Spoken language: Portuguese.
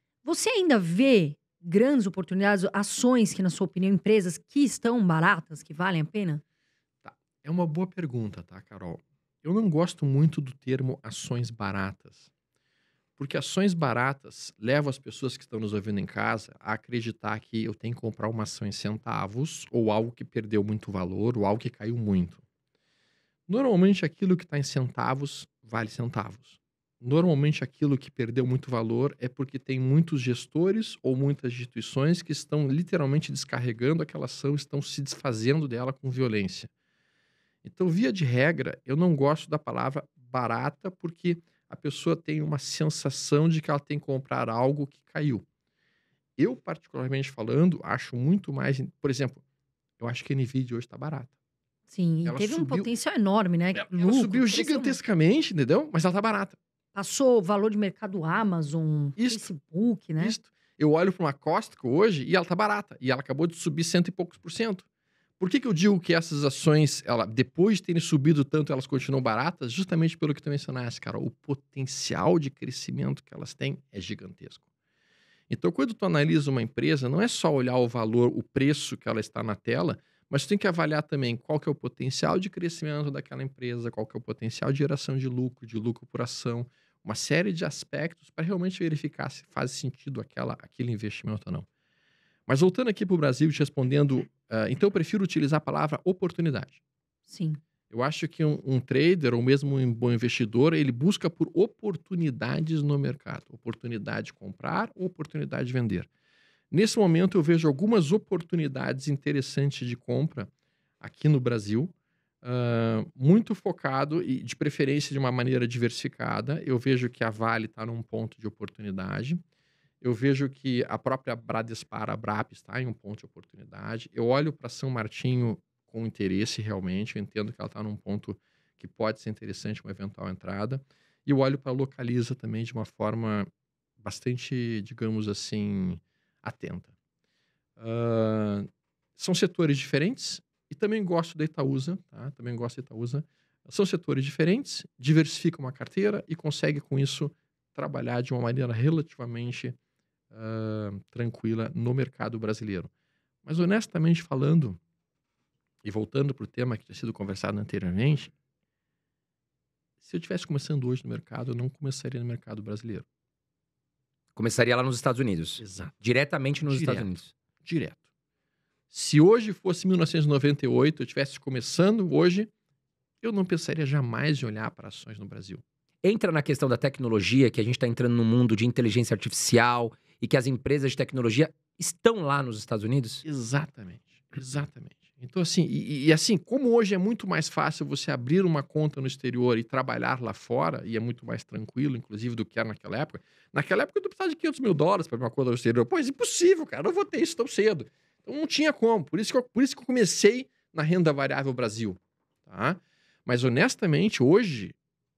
Você ainda vê grandes oportunidades, ações que, na sua opinião, empresas que estão baratas, que valem a pena? Tá. É uma boa pergunta, tá, Carol? Eu não gosto muito do termo ações baratas. Porque ações baratas levam as pessoas que estão nos ouvindo em casa a acreditar que eu tenho que comprar uma ação em centavos, ou algo que perdeu muito valor, ou algo que caiu muito. Normalmente aquilo que está em centavos vale centavos. Normalmente aquilo que perdeu muito valor é porque tem muitos gestores ou muitas instituições que estão literalmente descarregando aquela ação, estão se desfazendo dela com violência. Então, via de regra, eu não gosto da palavra barata porque a pessoa tem uma sensação de que ela tem que comprar algo que caiu. Eu, particularmente falando, acho muito mais. Por exemplo, eu acho que a Nvidia hoje está barata. Sim, ela teve subiu, um potencial enorme, né? Ela, Lucro, ela subiu gigantescamente, entendeu? Mas ela está barata. Passou o valor de mercado Amazon, Isto, Facebook, né? Isso. Eu olho para uma Costco hoje e ela está barata. E ela acabou de subir cento e poucos por cento. Por que, que eu digo que essas ações, ela, depois de terem subido tanto, elas continuam baratas? Justamente pelo que tu mencionaste, cara. O potencial de crescimento que elas têm é gigantesco. Então, quando tu analisa uma empresa, não é só olhar o valor, o preço que ela está na tela, mas tu tem que avaliar também qual que é o potencial de crescimento daquela empresa, qual que é o potencial de geração de lucro, de lucro por ação, uma série de aspectos para realmente verificar se faz sentido aquela, aquele investimento ou não. Mas voltando aqui para o Brasil te respondendo, uh, então eu prefiro utilizar a palavra oportunidade. Sim. Eu acho que um, um, trader ou mesmo um bom investidor, ele busca por oportunidades no mercado. Oportunidade de comprar, oportunidade de vender. Nesse momento eu vejo algumas oportunidades interessantes de compra aqui no Brasil, uh, muito focado e de preferência de uma maneira diversificada. Eu vejo que a Vale está num ponto de oportunidade. Eu vejo que a própria Bradespar, a BRAP, está em um ponto de oportunidade. Eu olho para São Martinho com interesse realmente, eu entendo que ela está num ponto que pode ser interessante uma eventual entrada. E eu olho para Localiza também de uma forma bastante, digamos assim, atenta. Uh, são setores diferentes e também gosto da Itaúsa, tá? Também gosto da Itaúsa. São setores diferentes, diversificam uma carteira e consegue com isso trabalhar de uma maneira relativamente uh, tranquila no mercado brasileiro. Mas honestamente falando, e voltando para o tema que tinha sido conversado anteriormente, se eu estivesse começando hoje no mercado, eu não começaria no mercado brasileiro. Começaria lá nos Estados Unidos. Exato. Diretamente nos Direto. Estados Unidos. Direto. Se hoje fosse 1998, eu estivesse começando hoje, eu não pensaria jamais em olhar para ações no Brasil. Entra na questão da tecnologia, que a gente está entrando no mundo de inteligência artificial e que as empresas de tecnologia estão lá nos Estados Unidos? Exatamente, exatamente. Então, assim, e, e, assim, como hoje é muito mais fácil você abrir uma conta no exterior e trabalhar lá fora, e é muito mais tranquilo, inclusive, do que era naquela época. Naquela época eu precisava de 500 mil dólares para abrir uma conta no exterior. Pois, impossível, cara, não vou ter isso tão cedo. Então não tinha como. Por isso que eu, por isso que eu comecei na renda variável Brasil. Tá? Mas honestamente, hoje,